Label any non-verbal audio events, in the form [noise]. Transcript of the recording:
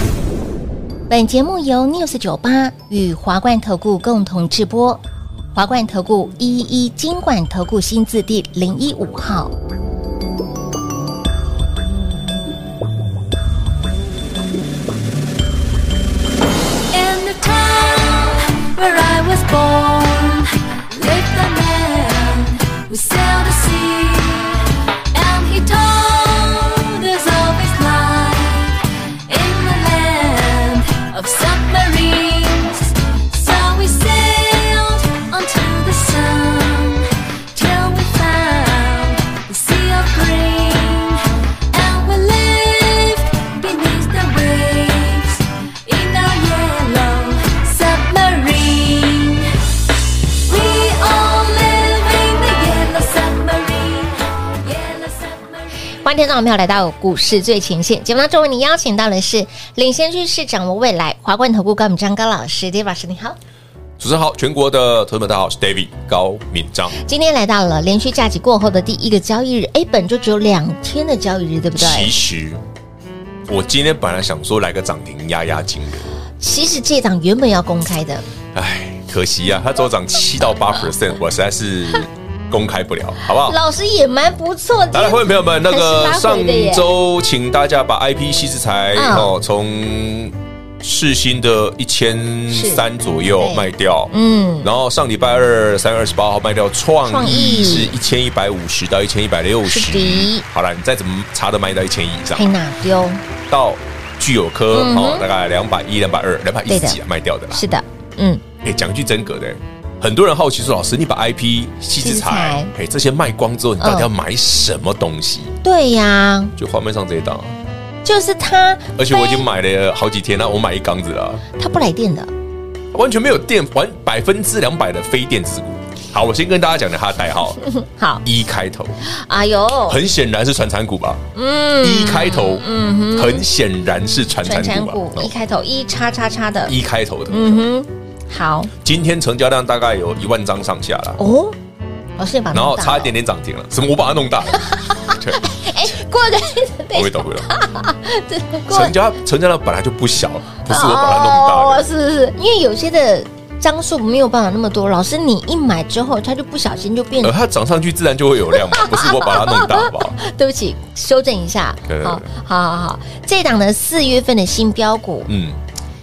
本节目由 News 九八与华冠投顾共同制播，华冠投顾一一金管投顾新字第零一五号。 In the town where I was born, lived a man who sailed the sea, and he told us of his life in the land of submarines. So we sailed onto the sun till we found the sea of green, and we lived beneath the waves in our yellow submarine. We all live in the yellow submarine, yellow submarine. 欢迎听众朋友来到股市最前线节目当中，为您邀请到的是领先趋势、掌握未来华冠投顾高敏章高老师，David 老师你好。主持人好，全国的同学们大家好，我是 David 高敏章。今天来到了连续假期过后的第一个交易日，哎，本周只有两天的交易日，对不对？其实我今天本来想说来个涨停压压惊的，其实这档原本要公开的，唉，可惜呀、啊，它只有涨七到八 percent，我实在是公开不了，好不好？老师也蛮不错的。来来，会员朋友们，那个还是拉上回的耶周请大家把 IP 西之财嗯哦，从世新的一千三左右对卖掉，嗯，然后上礼拜二三月二十八号卖掉创创意意是一千一百五十到一千一百六是十的，好了，你再怎么查都卖到一千以上可以，拿丢，到具有科嗯哼哦，大概两百一、两百二、两百一对十的几啊卖掉的啦。是的，嗯，哎，讲一句真格的，很多人好奇说，老师你把 IP 细细制致材裁哎这些卖光之后，你到底要买什么东西？对呀，就画面上这一档啊，就是他，而且我已经哎买了好几天了，我买一缸子了，他不来电的，完全没有电，完百分之两百的非电子股。好，我先跟大家讲讲它的 [laughs] 代号好，一开头，哎呦，很显然是传产股吧？嗯一开头，嗯哼，很显然是传传产产股股吧？一哦开头一叉叉叉的，一开头的，啊嗯哼，好今天成交量大概有一万张上下了。哦，老师也把它然后弄大差一了点，点涨停了，什么？我把它弄大了， [laughs] 对，哎，过个我会对懂，我会懂。对 [laughs] 过成交成交量本来就不小，不是我把它弄大哦了。是是是，因为有些的张数没有办法那么多，老师你一买之后，它就不小心就变呃，它涨上去自然就会有量 [laughs] 嘛，不是我把它弄大，好不好？对不起，修正一下对。对对好，好好好，这档呢四月份的新标股， [laughs] 嗯，